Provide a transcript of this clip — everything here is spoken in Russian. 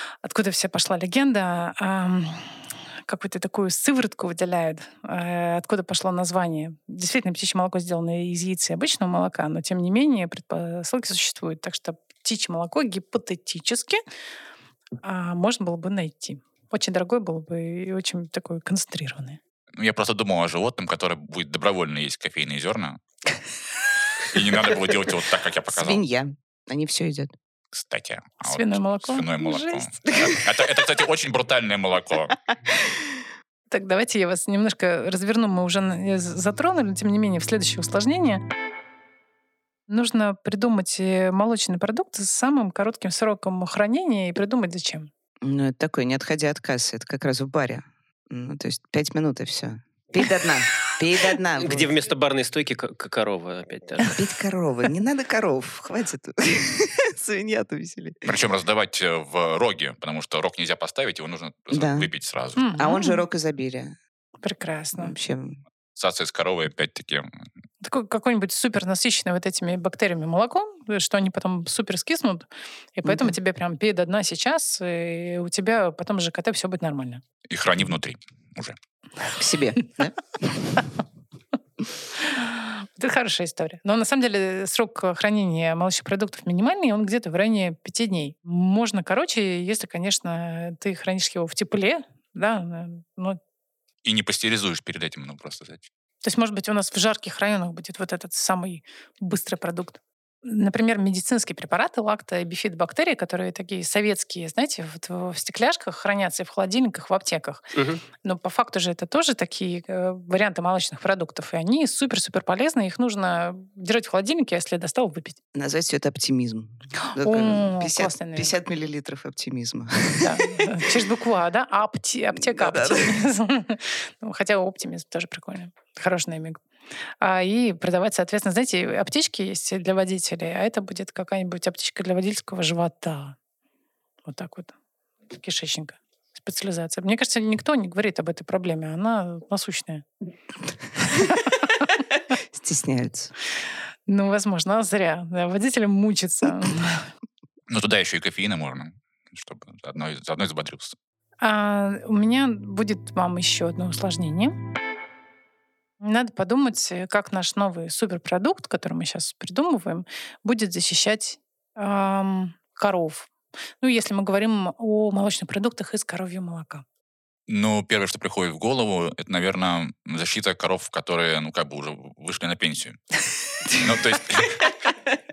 Откуда вся пошла легенда? ам, какую-то такую сыворотку выделяют, э, откуда пошло название. Действительно, птичье молоко сделано из яиц и обычного молока, но тем не менее предпосылки существуют. Так что птичье молоко гипотетически а, можно было бы найти. Очень дорогое было бы и очень такое концентрированное. Ну, я просто думал о животном, которое будет добровольно есть кофейные зерна. И не надо было делать вот так, как я показал. Свинья. Они все едят. Кстати. а вот Свиное молоко. Свиное молоко. Жесть. Да. Это, это, кстати, очень брутальное молоко. Так, давайте я вас немножко разверну. Мы уже на- э, з- затронули, но тем не менее, в следующее усложнение. Нужно придумать э, молочный продукт с самым коротким сроком хранения и придумать зачем. Ну, это такое, не отходя от кассы. Это как раз в баре. Ну, то есть пять минут и все. Пей до дна. Пей до А, дна. Где Вот. вместо барной стойки к- к- корова опять даже. Пить коровы. Не надо коров. Хватит. Свинья-то веселее. Причем раздавать э, в роге, потому что рог нельзя поставить, его нужно Да. выпить сразу. Хм. А он же Мгм. рок изобилия. Прекрасно. Вообще. Ассоциация с коровой, опять-таки, Такой какой-нибудь супер насыщенный вот этими бактериями молоком, э, что они потом супер скиснут, и поэтому Да. тебе прям пей до дна сейчас, э, и у тебя потом с ЖКТ все будет нормально. и храни внутри уже. В себе. да? Это хорошая история. Но на самом деле э, срок хранения молочных продуктов минимальный, он где-то в районе пяти дней. Можно короче, если, конечно, ты хранишь его в тепле, да, но И не пастеризуешь перед этим, ну просто, знаете. то есть, может быть, у нас в жарких районах будет вот этот самый быстрый продукт. Например, медицинские препараты, лакта и бифидобактерии, которые такие советские, знаете, вот в стекляшках хранятся и в холодильниках, в аптеках. Мгм. Но по факту же это тоже такие э, варианты молочных продуктов, и они супер-супер полезны, их нужно держать в холодильнике, а если достал, выпить. Назвать все это оптимизм. О, 50, классный, наверное. 50 миллилитров оптимизма. Да. Через букву А, да? Апти- Аптека Да-да-да. оптимизм. Ну, Хотя оптимизм тоже прикольно. Хороший нейминг. а, и продавать, соответственно, знаете, аптечки есть для водителей, а это будет какая-нибудь аптечка для водительского живота. Вот так вот, кишечника. Специализация. Мне кажется, никто не говорит об этой проблеме, она насущная. Стесняются. Ну, возможно, а зря. Да, Водителям мучиться. Ну, туда еще и кофеина можно, чтобы заодно, и- заодно и взбодрился. А, у меня будет вам еще одно усложнение. Надо подумать, э, как наш новый суперпродукт, который мы сейчас придумываем, будет защищать ам, коров. Ну, если мы говорим о молочных продуктах из коровьего молока. Ну, первое, что приходит в голову, это, наверное, защита коров, которые, ну, как бы уже вышли на пенсию. Ну, то есть...